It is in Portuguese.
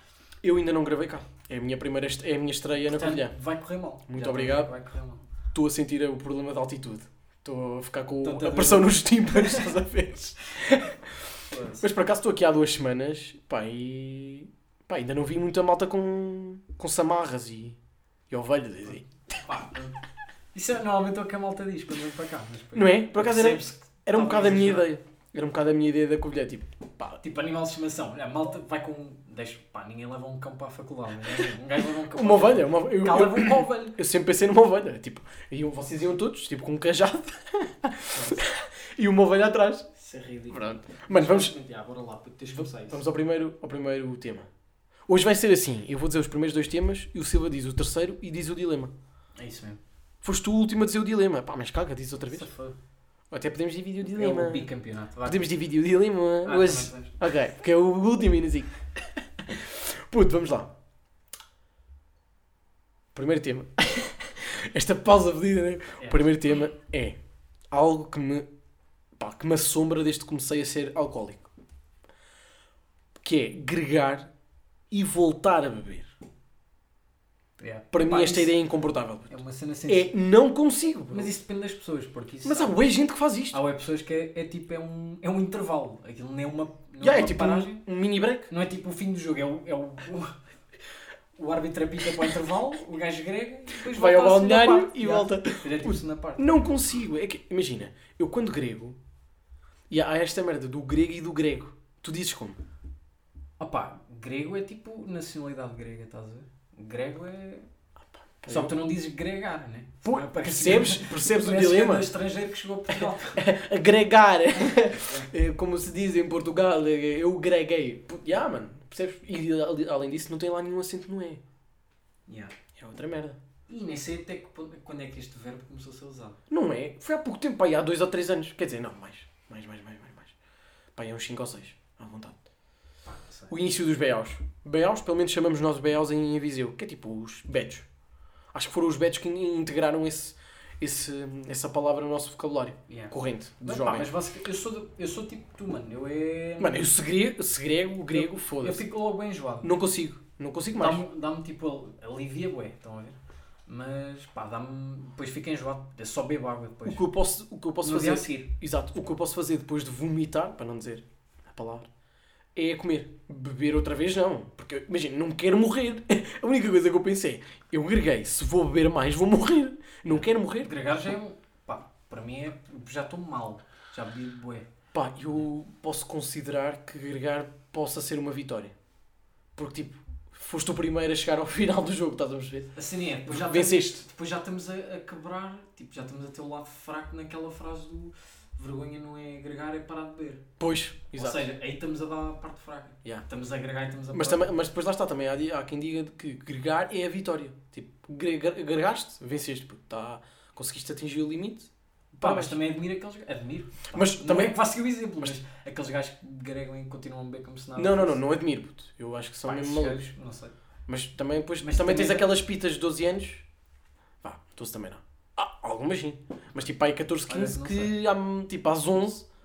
Eu ainda não gravei cá. É a minha primeira... est- É a minha estreia na colha. Portanto, vai correr mal. Muito Já tá obrigado. Vai correr mal. Estou a sentir o problema da altitude. Estou a ficar com Tanta a pressão nos tímpanos, estás a ver? Foda-se. Mas por acaso estou aqui há duas semanas, pá, e... Pá, ainda não vi muita malta com... Com samarras e... E ovelhas, e... Pá, Isso é normalmente é o que a malta diz quando vem para cá. Mas depois- Não é? Por acaso era- Percebe-se que, Era um Talvez é? bocado a minha ajude. ideia. Era um bocado a minha ideia da colher. Tipo, pá, Tipo, animal de estimação. Olha, a malta vai com. um, Deixa, pá, ninguém leva um cão para a faculdade. mas é assim, Um gajo leva um cão uma para a ovelha. Uma, eu, faculdade. Cá leva eu, um cão velho. eu sempre pensei numa ovelha. Tipo, e vocês iam todos, tipo, com um cajado e uma ovelha atrás. Isso é ridículo. Pronto. Mano, vamos, Ah, bora lá, puto, tens que começar isso. vamos ao, primeiro, ao primeiro tema. Hoje vai ser assim. Eu vou dizer os primeiros dois temas e o Silva diz o terceiro e diz o dilema. É isso mesmo. Foste tu o último a dizer o dilema. Pá, mas caga, diz outra vez. Isso foi- Até podemos dividir o É dilema. o bicampeonato. Vai. Podemos dividir o dilema Ah, hoje. também tens. Ok, porque é o último Inazinho. Puto, vamos lá. Primeiro tema. Esta pausa pedida, né? O É. primeiro tema é algo que me, pá, que me assombra desde que comecei a ser alcoólico. Que é gregar e voltar a beber. Yeah. Para Pá, mim esta isso ideia é incomportável. É uma cena sem. É não consigo. bro. Mas isso depende das pessoas, porque isso. Mas há um- bué gente que faz isto. Há web pessoas que é, é tipo, é um, é um intervalo. Aquilo nem é uma. Não Já, é uma tipo paragem. um, um mini break. Não é tipo o fim do jogo, é o. É o, o... O árbitro apita para o intervalo, o gajo grega e depois Vai ao volta à segunda balneário parte. e Yeah. volta. Depois é tipo segunda parte. Não consigo. É que, imagina, eu quando grego. E há esta merda do grego e do grego. Tu dizes como? Opa, grego é tipo nacionalidade grega, estás a ver? Grego é. Só que tu não dizes gregar, né? Pô, Não, parece percebes que- percebes o parece que é dilema? um estrangeiro que chegou a Portugal. Agregar. É como se diz em Portugal, é, eu greguei. Pô, Já, mano. Percebes? E ali- além disso, não tem lá nenhum acento no E. Yeah. É outra merda. E nem sei até que ponto- quando é que este verbo começou a ser usado. Não é? Foi há pouco tempo, pá, aí há dois ou três anos. Quer dizer, não, mais. Mais, mais, mais, mais. mais. Pá, aí há uns cinco ou seis. À vontade. Pá, não sei. O início dos BAUs. BAUs, pelo menos chamamos nós BAUs em Viseu, que é tipo os betos. Acho que foram os betos que in- integraram esse, esse- essa palavra no nosso vocabulário Yeah. corrente do Mas, pá, jovem. mas basicamente, eu sou, do- eu sou tipo tu, mano. Eu é. Mano, eu segrego, segrego grego, eu foda-se. fico logo bem enjoado. Tá Não consigo, não consigo mais. Dá-me dá tipo, al- alivia bué, estão a ver? Mas pá, dá-me. Depois fico enjoado. Eu só bebo água depois. O que eu posso, o que eu posso no dia a fazer. seguir. Exato. O que eu posso fazer depois de vomitar, para não dizer a palavra, é comer. Beber outra vez não. Porque, eu- imagina, não quero morrer. A única coisa que eu pensei é, eu greguei, se vou beber mais vou morrer. Não quero morrer. Gregar já é um. Pá, para mim é. Já estou mal. Já bebi bué. Pá, eu posso considerar que gregar possa ser uma vitória. Porque, tipo, foste o primeiro a chegar ao final do jogo, estás a perceber? Assim é, depois já Venceste. Estamos, depois já estamos a, a quebrar, tipo, já estamos a ter o lado fraco naquela frase do vergonha não é agregar, é parar de beber. Pois, exato. Ou seja, aí estamos a dar a parte fraca. Yeah. Estamos a agregar e estamos a Mas, parar. também, mas depois lá está, também há, di- há quem diga que gregar é a vitória. Tipo, gregar- gregaste, venceste, porque tá, conseguiste atingir o limite. Pá, mas também admiro aqueles gajos. Admiro. Pá, Mas não também- é que vá seguir o exemplo, mas, aqueles gajos que gregam e continuam a beber como se nada. Não, não, não, fosse. não admiro, puto. Eu acho que são Pá, mesmo esses malucos. gajos, Não sei. Mas também, depois, Mas também, também- tens aquelas pitas de 12 anos. Pá, 12 também não. Ah, algumas sim. Mas tipo, aí 14, Olha, 15, não que há, tipo, às 11,